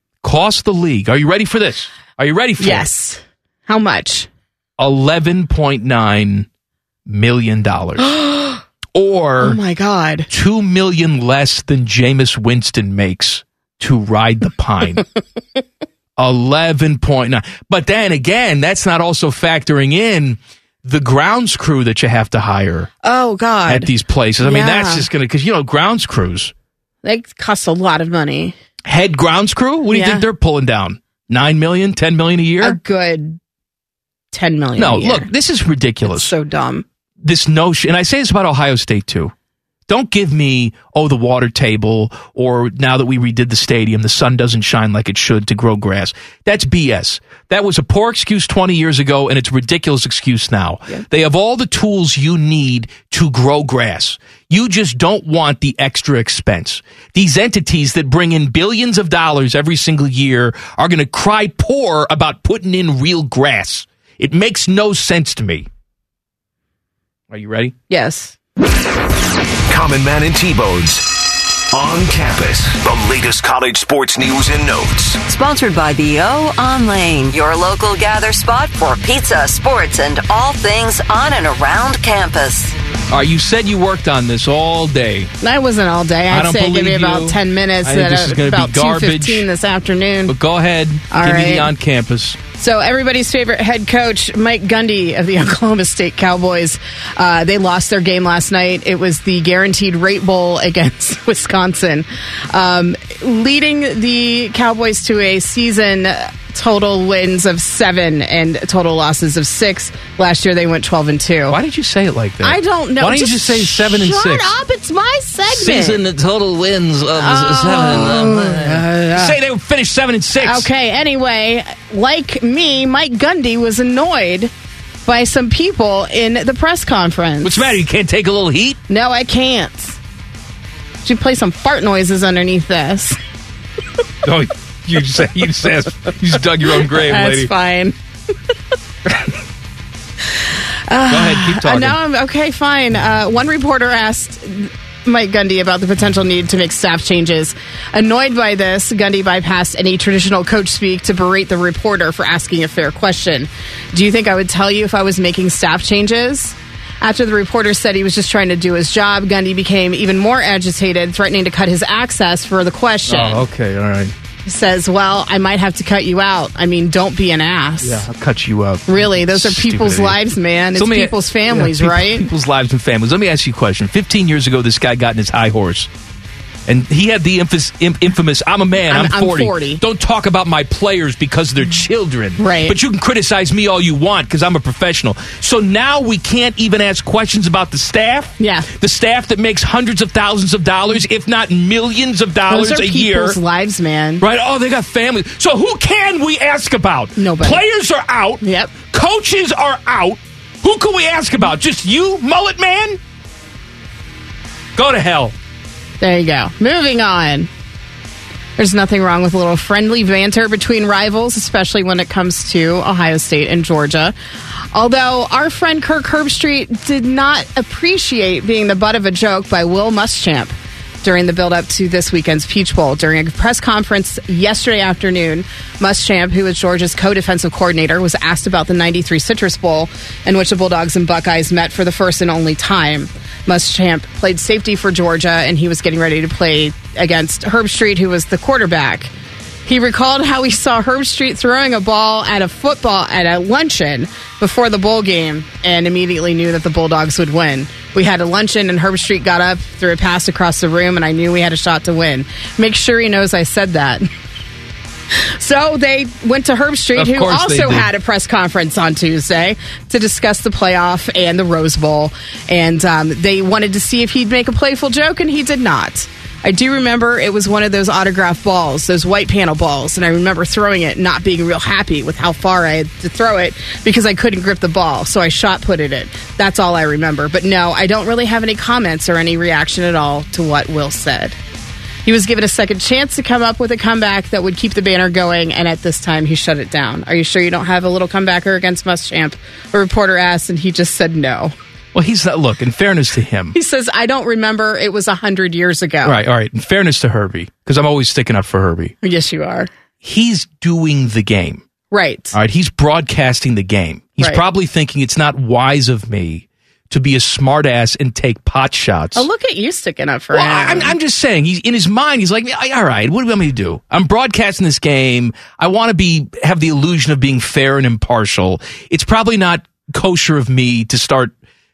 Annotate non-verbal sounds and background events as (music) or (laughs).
cost the league. Are you ready for this? Are you ready for yes. How much? Eleven point nine million dollars, or oh my god, two million less than Jameis Winston makes to ride the (laughs) pine. Eleven point nine. But then again, that's not also factoring in the grounds crew that you have to hire Oh god. at these places. I mean, Yeah. that's just going to because you know grounds crews. They cost a lot of money. head grounds crew what do you Yeah. think they're pulling down 9 million 10 million a year A good 10 million. no a year. look this is ridiculous so dumb this notion and i say this about ohio state too don't give me oh the water table or now that we redid the stadium the sun doesn't shine like it should to grow grass that's bs that was a poor excuse 20 years ago and it's a ridiculous excuse now they have all the tools you need to grow grass you just don't want the extra expense these entities that bring in billions of dollars every single year are going to cry poor about putting in real grass it makes no sense to me are you ready Yes. Common Man and T Bones. On campus, the latest college sports news and notes. Sponsored by the O on Lane, your local gather spot for pizza, sports, and all things on and around campus. All right, you said you worked on this all day. That wasn't all day. I I'd don't say give me believe about you. 10 minutes. I think that, this is uh, gonna be about garbage. 2.15 this afternoon. But go ahead. All give me the right. on campus. So everybody's favorite head coach, Mike Gundy of the (laughs) Oklahoma State Cowboys, uh, they lost their game last night. It was the guaranteed rate bowl (laughs) against Wisconsin, um, leading the Cowboys to a season total wins of seven and total losses of six. Last year they went twelve and two. Why did you say it like that? I don't know. Why don't you just say seven and shut six? up! It's my segment. the total wins of Oh. Say they finished seven and six. Uh, Okay, anyway, like me, Mike Gundy was annoyed by some people in the press conference. What's the matter? You can't take a little heat? (laughs) No, I can't. Should play some fart noises underneath this. Oh, you just you just, asked, you just dug your own grave, That's lady. fine. Go ahead, keep Uh, talking. now I'm okay. Fine. Uh, one reporter asked Mike Gundy about the potential need to make staff changes. Annoyed by this, Gundy bypassed any traditional coach speak to berate the reporter for asking a fair question. Do you think I would tell you if I was making staff changes? After the reporter said he was just trying to do his job, Gundy became even more agitated, threatening to cut his access for the question. Oh, okay, all right. He says, Well, I might have to cut you out. I mean, don't be an ass. Yeah, I'll cut you up. Really, those are Stupid people's idiot. lives, man. It's So let me- people's yeah, families, people- (laughs) right? People's lives and families. Let me ask you a question. Fifteen years ago, this guy got in his high horse, and he had the infamous, im- infamous "I'm a man. I'm, I'm- I'm 40. 40. Don't talk about my players because they're children." Right. But you can criticize me all you want because I'm a professional. So now we can't even ask questions about the staff. Yeah. The staff that makes hundreds of thousands of dollars, if not millions of dollars Those are a year. people's lives, man. Right? Oh, they got families. So who can we ask about? Nobody. Players are out. Yep. Coaches are out. Who can we ask about? Just you, mullet man? Go to hell. There you go. Moving on. There's nothing wrong with a little friendly banter between rivals, especially when it comes to Ohio State and Georgia. Although our friend Kirk Herbstreit did not appreciate being the butt of a joke by Will Muschamp during the build up to this weekend's Peach Bowl. During a press conference yesterday afternoon, Muschamp, who is Georgia's co-defensive coordinator, was asked about the 93 Citrus Bowl in which the Bulldogs and Buckeyes met for the first and only time. Muschamp played safety for Georgia and he was getting ready to play against Herb Street, who was the quarterback. He recalled how he saw Herb Street throwing a ball at a football at a luncheon before the bowl game and immediately knew that the Bulldogs would win. We had a luncheon and Herb Street got up, threw a pass across the room, and I knew we had a shot to win. Make sure he knows I said that. So they went to Herb Street, Of who course they also did. had a press conference on Tuesday to discuss the playoff and the Rose Bowl. And um, they wanted to see if he'd make a playful joke, and he did not. I do remember it was one of those autograph balls, those white panel balls, and I remember throwing it, and not being real happy with how far I had to throw it because I couldn't grip the ball, so I shot putted it. That's all I remember. But no, I don't really have any comments or any reaction at all to what Will said. He was given a second chance to come up with a comeback that would keep the banner going, and at this time he shut it down. Are you sure you don't have a little comebacker against Muschamp? A reporter asked, and he just said no. Well, he's not. Look, in fairness to him, He says, I don't remember. It was a 100 years ago. All right, all right. In fairness to Herbie, because I'm always sticking up for Herbie, Yes, you are. he's doing the game. Right. All right, he's broadcasting the game. He's Right. probably thinking it's not wise of me to be a smartass and take pot shots. Oh, look at you sticking up for Well, I- him. I'm, I'm just saying, he's in his mind. He's like, "I- all right, what do you want me to do? I'm broadcasting this game. I want to be have the illusion of being fair and impartial. It's probably not kosher of me to start